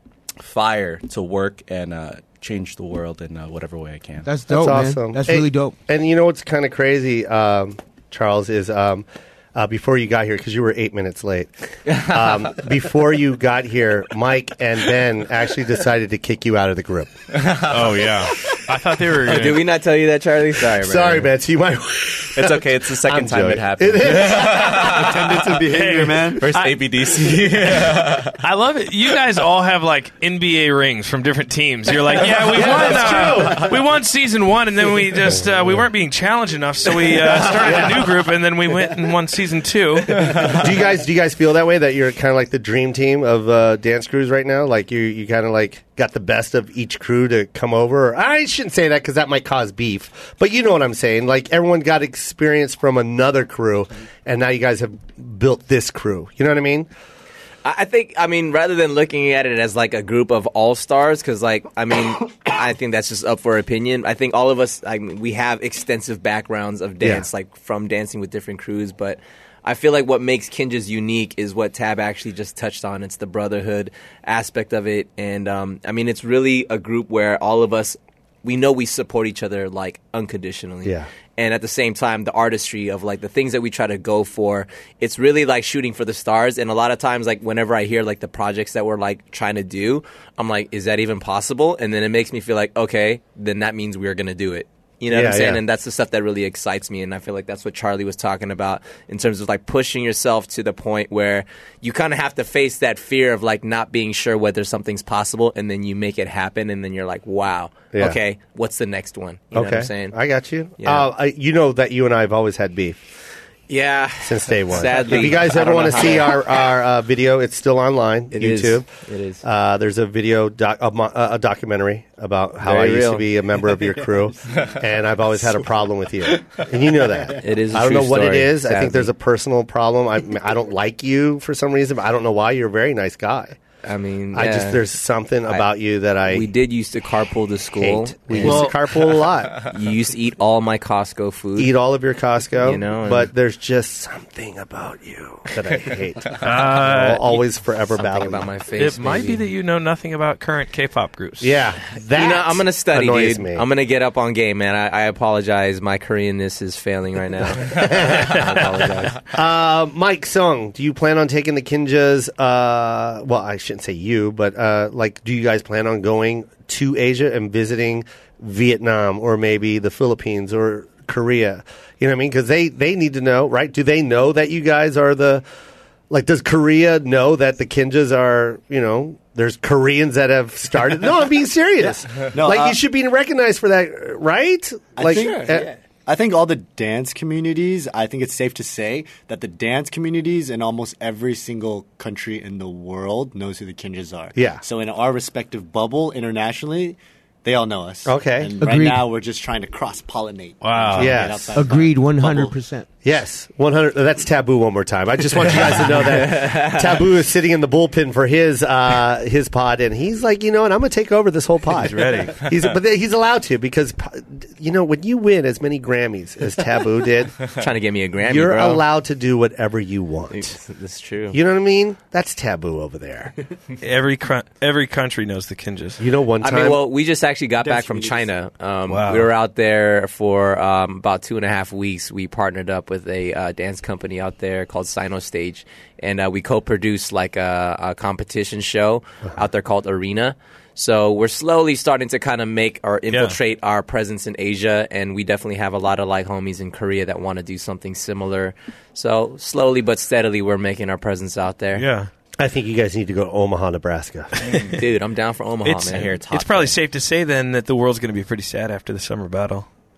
fire to work and uh, change the world in uh, whatever way I can. That's dope, That's man. awesome. That's Hey, really dope. And you know what's kind of crazy, um, Charles, is um, uh, before you got here, because you were eight minutes late, um, before you got here, Mike and Ben actually decided to kick you out of the group. Oh yeah, I thought they were. Did we not tell you that, Charlie? Sorry, man. Sorry, Ben. So you might. it's okay. It's the 2nd I'm time joking. it happened. Attendance and behavior, man. First ABDC. I love it. You guys all have like NBA rings from different teams. You're like, yeah, we won. Uh, we won season one, and then we just uh, we weren't being challenged enough, so we uh, started a new group, and then we went and won season two. do you guys do you guys feel that way that you're kind of like the dream team of uh, dance crews right now? Like you you kind of like got the best of each crew to come over. I shouldn't say that because that might cause beef, but you know what I'm saying. Like everyone got experience from another crew, and now you guys have built this crew. You know what I mean? I I think I mean rather than looking at it as like a group of all stars because like I mean I think that's just up for opinion. I think all of us I mean, we have extensive backgrounds of dance Yeah. like from dancing with different crews, but I feel like what makes Kinjas unique is what Tab actually just touched on. It's the brotherhood aspect of it, and um, I mean it's really a group where all of us we know we support each other like unconditionally Yeah. and at the same time the artistry of like the things that we try to go for it's really like shooting for the stars and a lot of times like whenever i hear like the projects that we're like trying to do i'm like is that even possible and then it makes me feel like okay then that means we're going to do it you know Yeah, what i'm saying yeah. and that's the stuff that really excites me and i feel like that's what charlie was talking about in terms of like pushing yourself to the point where you kind of have to face that fear of like not being sure whether something's possible and then you make it happen and then you're like wow Yeah. okay what's the next one you know what i'm saying I got you. Yeah. Uh, I, you know that you and I have always had beef yeah since day one. Sadly, if you guys I ever don't want know to how see to- our our uh, video, it's still online. It is. YouTube. It is. Uh, there's a video, doc, a, mo- uh, a documentary about how Very I used to real. be a member of your crew, and I've always had a problem with you, and you know that. It is a I don't true know what it story, is. I think sadly. there's a personal problem. I I don't like you for some reason, but I don't know why. You're a very nice guy. I mean, I yeah. just there's something about you that I we did used to carpool to school. hate. We and used to carpool a lot. you used to eat all my Costco food. Eat all of your Costco, You know, and- but there's just something about you that I hate. I'll always forever Something battle about you. my face. It might be maybe. that you know nothing about current K-pop groups. Yeah, that You know, I'm gonna study, annoys dude. me. I'm gonna get up on game, man. I, I apologize. My Koreanness is failing right now. I apologize. Uh, Mike Sung, do you plan on taking the Kinjas? Uh, well, I shouldn't say you, but uh, like, do you guys plan on going to Asia and visiting Vietnam or maybe the Philippines or Korea? You know what I mean? Because they they need to know, right? Do they know that you guys are the like? Does Korea know that the Kinjas are you know? There's Koreans that have started. No, I'm being serious. No, like uh, you should be recognized for that, right? like, think- uh, I think all the dance communities, I think it's safe to say that the dance communities in almost every single country in the world knows who the Kinjas are. Yeah. So in our respective bubble internationally, they all know us. Okay. And right Agreed. now we're just trying to cross pollinate. Wow. Yes. Agreed, one hundred percent. Yes, 100. That's taboo. One more time. I just want you guys to know that taboo is sitting in the bullpen for his uh, his pod, and he's like, you know, and I'm going to take over this whole pod. He's ready. He's, but then he's allowed to because, you know, when you win as many Grammys as Taboo did, Trying to get me a Grammy, you're bro. allowed to do whatever you want. It's- That's true. You know what I mean? That's taboo over there. Every cr- every country knows the Kinjas. You know, one time. I mean, well, we just actually got back from China. Um, We were out there for um, about two and a half weeks. We partnered up with a uh, dance company out there called Sino Stage, and uh, we co-produced like a, a competition show Uh-huh. out there called Arena. So we're slowly starting to kind of make or infiltrate our presence in Asia, and we definitely have a lot of like homies in Korea that want to do something similar. So slowly but steadily, we're making our presence out there. Yeah. I think you guys need to go to Omaha, Nebraska. dude, I'm down for Omaha, It's, man. it's probably safe to say then that the world's going to be pretty sad after the summer battle.